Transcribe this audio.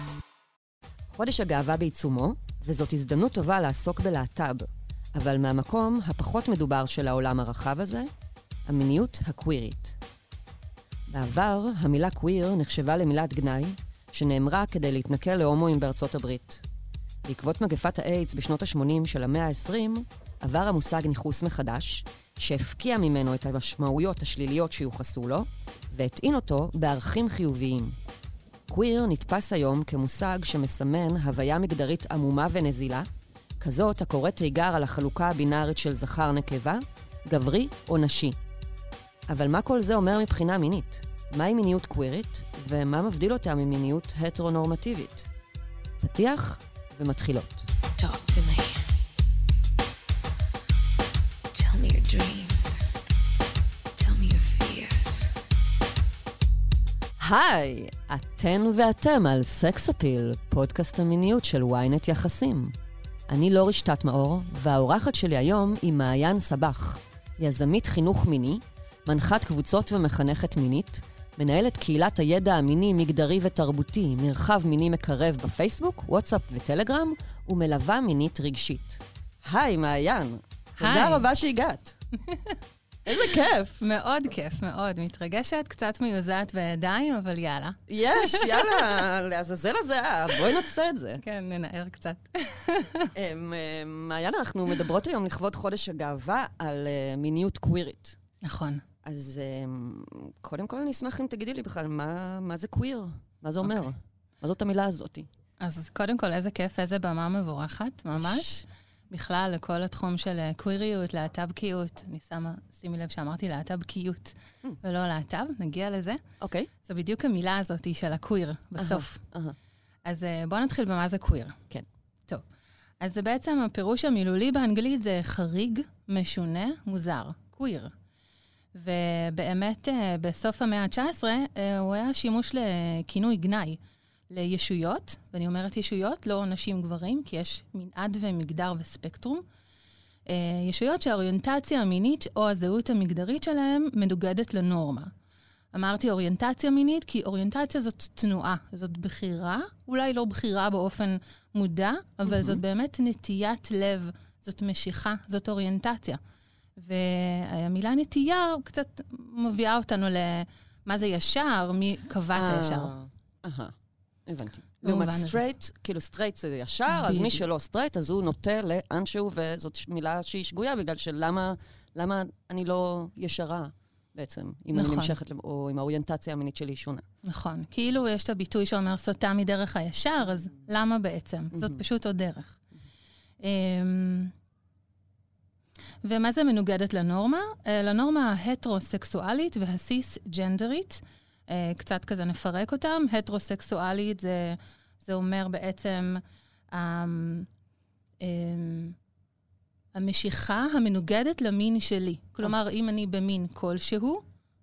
חודש הגאווה בעיצומו, וזאת הזדמנות טובה לעסוק בלהט"ב, אבל מהמקום הפחות מדובר של העולם הרחב הזה, המיניות הקווירית. בעבר, המילה קוויר נחשבה למילת גנאי, שנאמרה כדי להתנכל להומואים בארצות הברית. בעקבות מגפת האיידס בשנות ה-80 של המאה ה-20, עבר המושג ניכוס מחדש, שהפקיע ממנו את המשמעויות השליליות שיוחסו לו, והטעין אותו בערכים חיוביים. קוויר נתפס היום כמושג שמסמן הוויה מגדרית עמומה ונזילה, כזאת הקוראת תיגר על החלוקה הבינארית של זכר-נקבה, גברי או נשי. אבל מה כל זה אומר מבחינה מינית? מהי מיניות קווירית, ומה מבדיל אותה ממיניות הטרונורמטיבית? פתיח ומתחילות. Me. Dreams. Tell me your fears. היי, אתן ואתם על סקס אפיל, פודקאסט המיניות של ynet יחסים. אני לא רשתת מאור, והאורחת שלי היום היא מעיין סבח, יזמית חינוך מיני, מנחת קבוצות ומחנכת מינית, מנהלת קהילת הידע המיני, מגדרי ותרבותי, מרחב מיני מקרב בפייסבוק, וואטסאפ וטלגרם, ומלווה מינית רגשית. היי, מעיין. תודה היי. רבה שהגעת. איזה כיף. מאוד כיף, מאוד. מתרגשת, קצת מיוזעת בידיים, אבל יאללה. יש, יאללה, לעזאזל הזיעה, בואי נעשה את זה. כן, ננער קצת. אמ, אמ, מעיין, אנחנו מדברות היום לכבוד חודש הגאווה על אה, מיניות קווירית. נכון. אז אמ, קודם כל אני אשמח אם תגידי לי בכלל, מה, מה זה קוויר? מה זה אומר? אוקיי. מה זאת המילה הזאת? אז קודם כל, איזה כיף, איזה במה מבורכת, ממש. בכלל, לכל התחום של אה, קוויריות, להט"בקיות. אני שמה, שימי לב שאמרתי להט"בקיות, ולא להט"ב, נגיע לזה. אוקיי. זו בדיוק המילה הזאת של הקוויר, בסוף. אהה. אז אה, בואו נתחיל במה זה קוויר. כן. טוב. אז זה בעצם, הפירוש המילולי באנגלית זה חריג, משונה, מוזר. קוויר. ובאמת, אה, בסוף המאה ה-19, אה, הוא היה שימוש לכינוי גנאי לישויות, ואני אומרת ישויות, לא נשים גברים, כי יש מנעד ומגדר וספקטרום. אה, ישויות שהאוריינטציה המינית או הזהות המגדרית שלהם מנוגדת לנורמה. אמרתי אוריינטציה מינית, כי אוריינטציה זאת תנועה, זאת בחירה, אולי לא בחירה באופן מודע, אבל זאת באמת נטיית לב, זאת משיכה, זאת אוריינטציה. והמילה נטייה קצת מביאה אותנו למה זה ישר, מי קבע את הישר. אה, אהה, הבנתי. במובן לעומת. סטרייט, כאילו סטרייט זה ישר, אז מי. שלא סטרייט, אז הוא נוטה לאנשהו, וזאת מילה שהיא שגויה, בגלל שלמה למה אני לא ישרה בעצם, אם אני נכון. נמשכת, למ- או אם האוריינטציה המינית שלי שונה. נכון. כאילו יש את הביטוי שאומר סוטה מדרך הישר, אז למה בעצם? זאת פשוט עוד דרך. אמ, ומה זה מנוגדת לנורמה? אה, לנורמה ההטרוסקסואלית והסיס-ג'נדרית. אה, קצת כזה נפרק אותם. הטרוסקסואלית זה, זה אומר בעצם אמ, אמ, המשיכה המנוגדת למין שלי. כלומר, אם אני במין כלשהו,